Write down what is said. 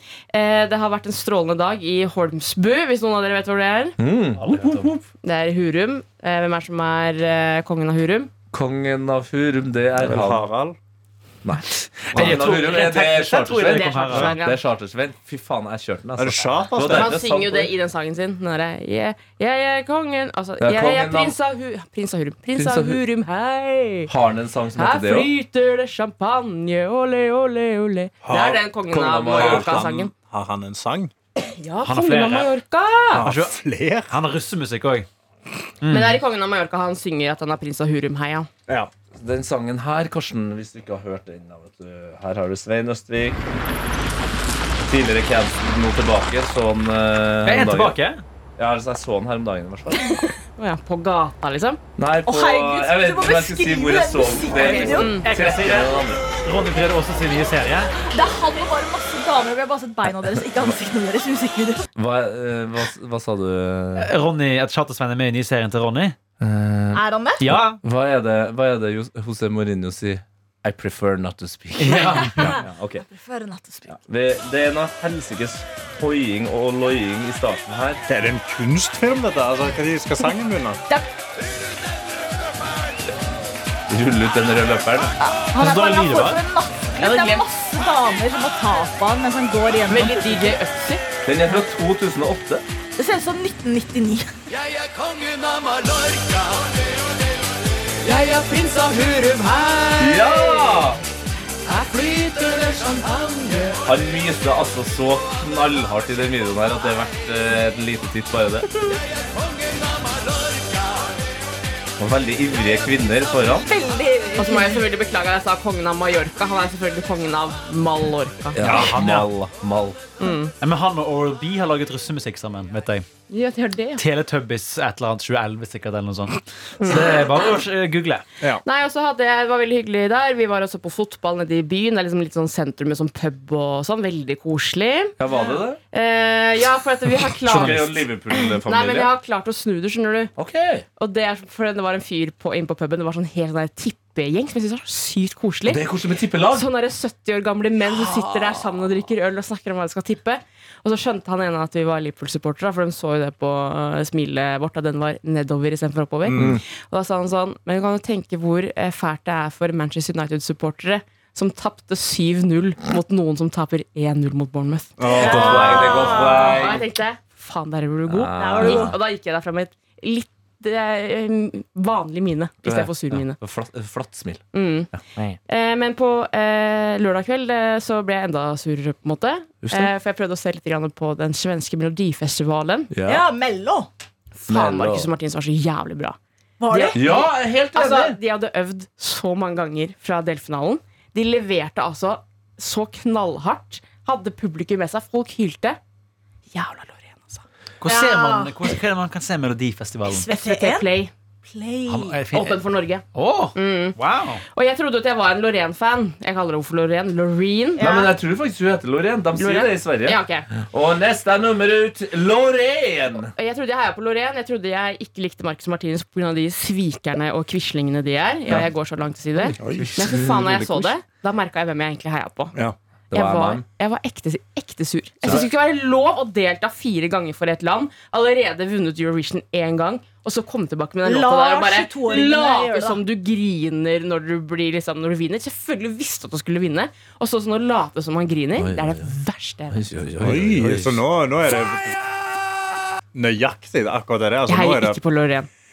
Eh, det har vært en strålende dag i Holmsbu, hvis noen av dere vet hvor det er. Mm. Det er i Hurum. Eh, hvem er det som er eh, kongen av Hurum? Kongen av Hurum, det er han. Harald? Nei. Kongen av tror- Hurum, er det jeg tror- jeg tror Det det Charter-Svein? er kom her, Charter-Svein, Det ja. er Charter-Svein. Fy faen, jeg kjørte den, Er altså. det charter? Det var Han synger jo det i den sangen sin. Den derre «Jeg- Jeg er kongen Altså, Ja, jeg er kongen av- prins av, hu prins av Hurum. Prins Prins av av Hu- Hurum, hei! Har han en sang som Her heter det òg? flyter det champagne, ole, ole, ole. Det er den kongen Kongen av av Mallorca-sangen. Har han en sang? Ja, Han har kongen av flere. Mallorca! Har han flere? Han har russemusikk òg. Men det er i Kongen av Mallorca han synger at han er prins av Hurumheia. Ja. Den sangen her, Karsten, hvis du ikke har hørt den da, vet du. Her har du Svein Østvik. Tidligere cancelled, nå tilbake. Sånn Jeg er en tilbake. Ja, altså, jeg så den her om dagen. i hvert fall. Å ja, på gata, liksom. Nei, på herregud, Jeg vet du må ikke om jeg skal si beskrive hvor jeg den så den. Det er liksom Mm. musikkvideoen. Jeg kan si det. Den andre. Ronny Brede Aase sin nye serie. Det er han og bare masse damer. Og vi har bare sett beina deres, ikke ansiktene deres. i musikkvideoen. hva, eh, hva, hva sa du? Ronny, at Charter-Svein er med i nye serien til Ronny. Eh, Er han med? Ja. hva er det, hva er det Jos- José Mourinho sier? I prefer not to speak. Ja. Ja, ok. Før en nattespil. Det, det er noe helsikes hoiing og loying i starten her. Det er en kunstfilm, dette. Altså, hva de skal sangen begynne? Rulle ut den røde løperen. Han Så er da bare er han livet får for en nattklubb. Det er masse damer som må ta på han mens han går gjennom. Veldig DJ Øtzy. Den er fra 2008. Det ser ut som 1999. Jeg er prins av Hurumheia! Ja! Han myser altså så knallhardt i den videoen her at det er verdt eh, et lite titt bare det. Og veldig ivrige kvinner foran. Veldig Og så må jeg selvfølgelig beklage at jeg sa kongen av Mallorca. Han er selvfølgelig kongen av Mallorca. Ja, han, ja. mal, mal. Men han og Oral B har laget russemusikk sammen. vet jeg Ja, det er det, ja. Teletubbies et eller annet 2011 sikkert. eller noe sånt Så det er bare å eh, google. Nei, og så hadde jeg, Det var veldig hyggelig der. Vi var også på fotball nede i byen. Det er liksom litt sånn sentrum med sånn pub og sånn. Veldig koselig. Ja, var det det? Eh, ja, for at vi har klart Gøy og Nei, men vi Liverpool-familie. har klart å snu det, skjønner du. Ok. Og det er fordi det var en fyr på, inn på puben. Det var sånn helt sånn der tippegjeng som jeg synes var så sykt koselig. Det er koselig med tippelag. Sånne der 70 år gamle menn som sitter der sammen og drikker øl og snakker om hva de skal tippe. Og så skjønte han ene at vi var Liverpool-supportere, for de så jo jo det på eh, smilet vårt, at den var nedover istedenfor oppover. Og da sa han sånn Men du kan jo tenke hvor eh, fælt det er for Manchester United-supportere som tapte 7-0 mot noen som taper 1-0 mot Bournemouth. Og jeg tenkte faen, der var du god. Der var du god. Og da gikk jeg derfra med et litt eh, vanlig mine istedenfor sur mine. Flatt, flatt smil. Mm. Eh, men på eh, lørdag kveld eh, så ble jeg enda surere, på en måte. Uff da. Eh, for jeg prøvde å se litt grann på den svenske melodifestivalen. Ja, Mello! Faen, Marcus og Martinus var så jævlig bra. Var det? Ja, helt enig! Altså, de hadde øvd så mange ganger fra delfinalen. De leverte altså så knallhardt. Hadde publikum med seg. Folk hylte. Jævla Loreen, altså. Hvor ser man, hvor, hva er det man kan se Melodifestivalen? SVT SVT1 Play. Play. Han er fin- Åpen for Norge. Åh, Mm. wow! Og jeg trodde jo at jeg var en Loreen-fan. Jeg kaller henne for Loreen. Loreen. Nei, men jeg tror faktisk hun heter Loreen. De sier Loreen? det i Sverige. Ja, ok. Og neste er nummer ut Loreen! Jeg trodde jeg heia på Loreen. Jeg trodde jeg ikke likte Marcus Martinus pga. de svikerne og quislingene de er. Ja, jeg går så langt til å si det. Men for faen, når jeg så det, da merka jeg hvem jeg egentlig heia på. Det Jeg var var, Emma. jeg var ekte, ekte sur. Jeg synes det skulle være lov å delta fire ganger for et land. Allerede vunnet Eurovision én gang, og så komme tilbake med den låta La der og bare 22-åringene gjøre late det. som du griner når du, blir, liksom, når du vinner. Selvfølgelig visste du at du skulle vinne, og så sånn å late som man griner. Oi, Det er oi, det verste jeg vet. Oi, så nå, nå er det nøyaktig akkurat det der. Jeg Altså, nå heier er det ikke på Loreen.